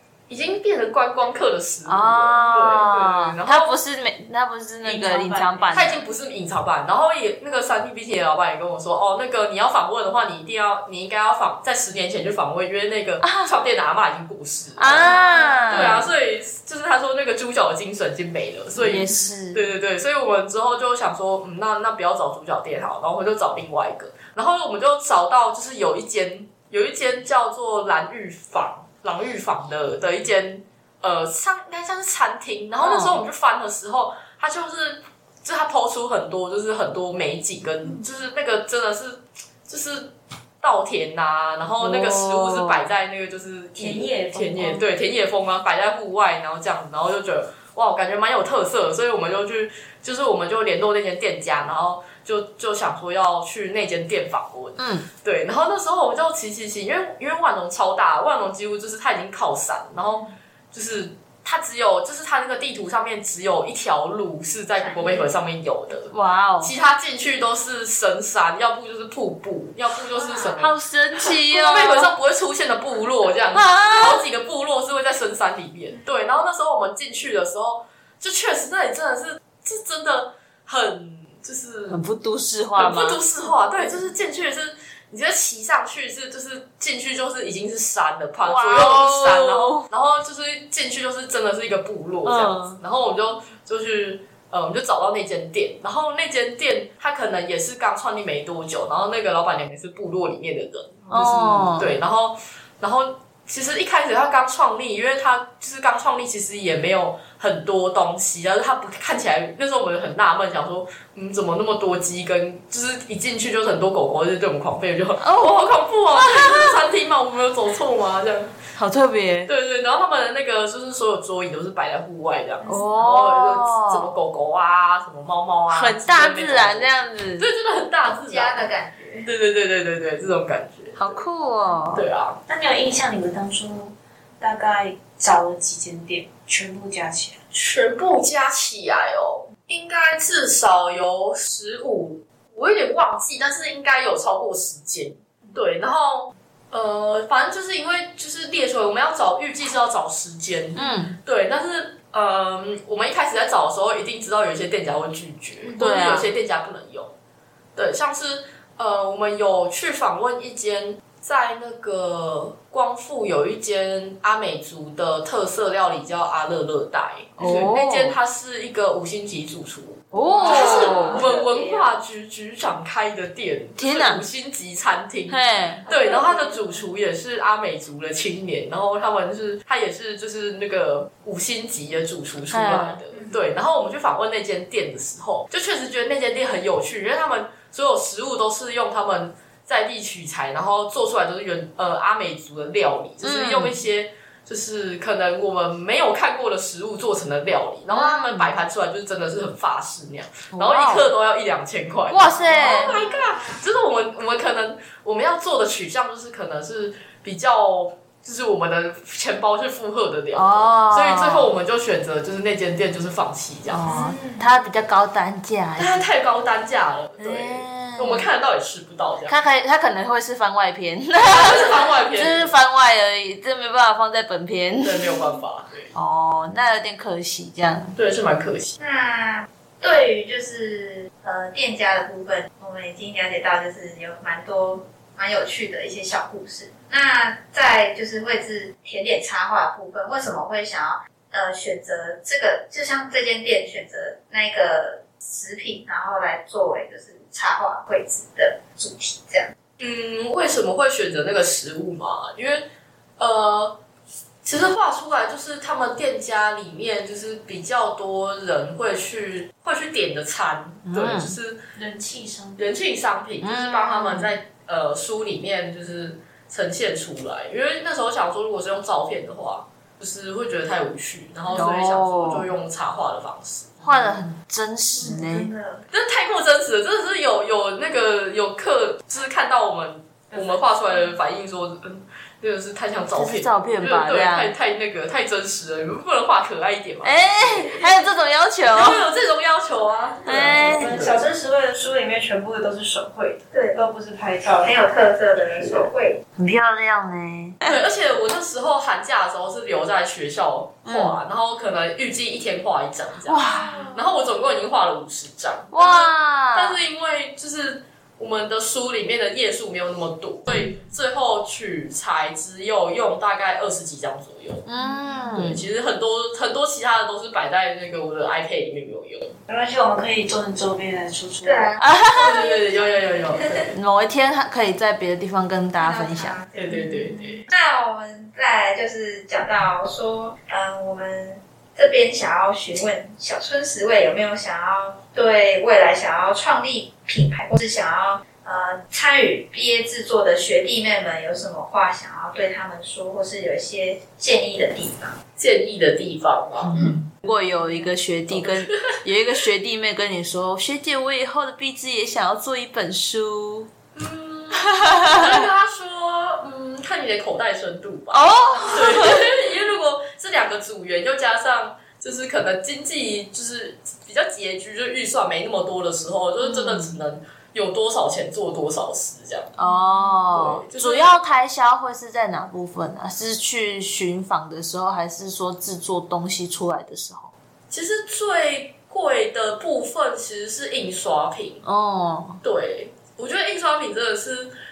已经变成观光客的食物了，啊对对对，然，它后不是没，它不是那个隐藏版它已的，经不是隐藏版，然后也那个三 P B T 的老板也跟我说，哦，那个你要访问的话，你一定要你应该要访在十年前就访问，因为那个创店的阿嬷已经过世了。啊，对啊，，所以就是他说那个猪脚的精神已经没了，所以也是，对对对，所以我们之后就想说，嗯，那那不要找主角店好，然后我就找另外一个，然后我们就找到就是有一间有一间叫做蓝玉坊蓝玉坊的的一间呃像应该像是餐厅，然后那时候我们去翻的时候，它就是就是它抛出很多就是很多美景嗯跟就是那个真的是就是。稻田呐、然后那个食物哦是摆在那个就是田野风田野光对田野风啊，摆在户外，然后这样子，然后就觉得哇，我感觉蛮有特色的，所以我们就去，就是我们就联络那间店家，然后就就想说要去那间店访问，嗯，对，然后那时候我们就骑骑骑，因为因为万隆超大，万隆几乎就是它已经靠山，然后就是它只有就是它那个地图上面只有一条路是在古国贝河上面有的，哇哦，其他进去都是深山，要不就是瀑布，要不就是什么。好神奇古哦国！贝河上不会出现的部落，这样子，啊好几个部落是会在深山里面。对，然后那时候我们进去的时候，就确实那里真的是，是真的很就是很啊不都市化很吗不？都市化，对，就是进去是，你这骑上去是，就是进去就是已经是山了，旁哇左哦右都是山，然后然后就是进去就是真的是一个部落这样子，嗯然后我们就就去。呃，我们就找到那间店，然后那间店它可能也是刚创立没多久，然后那个老板娘也是部落里面的人，就是、哦对，然后然后其实一开始他刚创立，因为他就是刚创立，其实也没有很多东西，但是他不看起来，那时候我们很纳闷，想说，嗯，怎么那么多鸡跟，就是一进去就是很多狗狗，就是对我们狂吠，我就哦，好恐怖哦，这是餐厅吗？我们有走错吗？这样，好特别对对，然后他们的那个就是所有桌椅都是摆在户外这样子，然后就什么哦，狗狗啊，什么猫猫啊，很大自然这样，样子，对，真的很大自家然，的感觉。对对对对对对，这种感觉，好酷哦！对啊，那你有印象你们当初大概找了几间店，全部加起来？全部加起来哦，应该至少有十五，我有点忘记，但是应该有超过十间。对，然后呃，反正就是因为就是列出来，我们要找预计是要找时间，嗯，对，但是。嗯，我们一开始在找的时候，一定知道有一些店家会拒绝，或对者啊有些店家不能用。对，像是呃，我们有去访问一间在那个光复有一间阿美族的特色料理叫阿乐乐带，哦那间它是一个五星级主厨，哦，文文化局局长开的店，天哪，哪五星级餐厅。嘿，对，然后他的主厨也是阿美族的青年，然后他们是他也是就是那个五星级的主厨出哎来的，对。然后我们去访问那间店的时候，就确实觉得那间店很有趣，因为他们所有食物都是用他们在地取材，然后做出来都是原呃阿美族的料理，就是嗯用一些。就是可能我们没有看过的食物做成的料理，然后他嗯们摆盘出来就是真的是很法式那样，然后一克都要一两千块。哦哇塞 Oh my god！就是我们我们可能我们要做的取向就是可能是比较，就是我们的钱包是负荷得了的哦所以最后我们就选择就是那间店就是放弃这样子，哦，它比较高单价但，它太高单价了，对，嗯我们看得到也吃不到 这样，它可以它可能会是番外篇， 它是番外这篇是，番外而已，这没办法放在本篇。对，没有办法，对，哦，那有点可惜，这样对，是蛮可惜。嗯那对于就是呃店家的部分，我们已经了解到，就是有蛮多蛮有趣的一些小故事。那在就是绘制甜点插画的部分，为什么会想要呃选择这个？就像这间店选择那个食品，然后来作为就是插画绘制的主题，这样。嗯，为什么会选择那个食物嘛？因为呃，其实画出来就是他们店家里面就是比较多人会去会去点的餐，对，嗯就是人气商人气商品，就是帮他们在呃书里面就是呈现出来。因为那时候想说，如果是用照片的话，就是会觉得太无趣，然后所以想说就用插画的方式。画的很真实嗯呢。的，但是太过真实了，真的是有有那个有客，就是看到我们我们画出来的反应说，嗯，那个是太像照这片，是照片吧对这对，样太太那个太真实了，你们不能画可爱一点嘛？哎、还有这种要求？会有这种要求啊？对啊哎我们小真实味的书里面全部都是手绘的，对，都不是拍照很有特色的手绘，很漂亮呢。哎对，而且我那时候寒假的时候是留在学校画，然后可能预计一天画一张这样，嗯哇然后我总共已经画了五十张，但哇，是因为就是我们的书里面的页数没有那么多，所以最后取材只有用大概二十几张左右。对，嗯，其实很多很多其他的都是摆在那个我的 iPad 里面没有用。没关系，我们可以做成周边来输出。对啊，对对对，有有有 有，对某一天还可以在别的地方跟大家分享。对对对对，那我们再来就是讲到说，嗯，我们这边想要询问小春十位有没有想要对未来想要创立品牌，或是想要呃参与毕业制作的学弟妹们有什么话想要对他们说，或是有一些建议的地方？建议的地方啊，如果有一个学弟跟有一个学弟妹跟你说，学姐，我以后的毕制也想要做一本书我就跟他说，嗯，看你的口袋深度吧。哦， 对，因为如果这两个组员又加上就是可能经济就是比较拮据，就预算没那么多的时候，就是真的只能有多少钱做多少事这样。哦，对就是主要开销会是在哪部分啊？是去寻访的时候，还是说制作东西出来的时候？其实最贵的部分其实是印刷品，哦，对，我觉得印刷品真的是，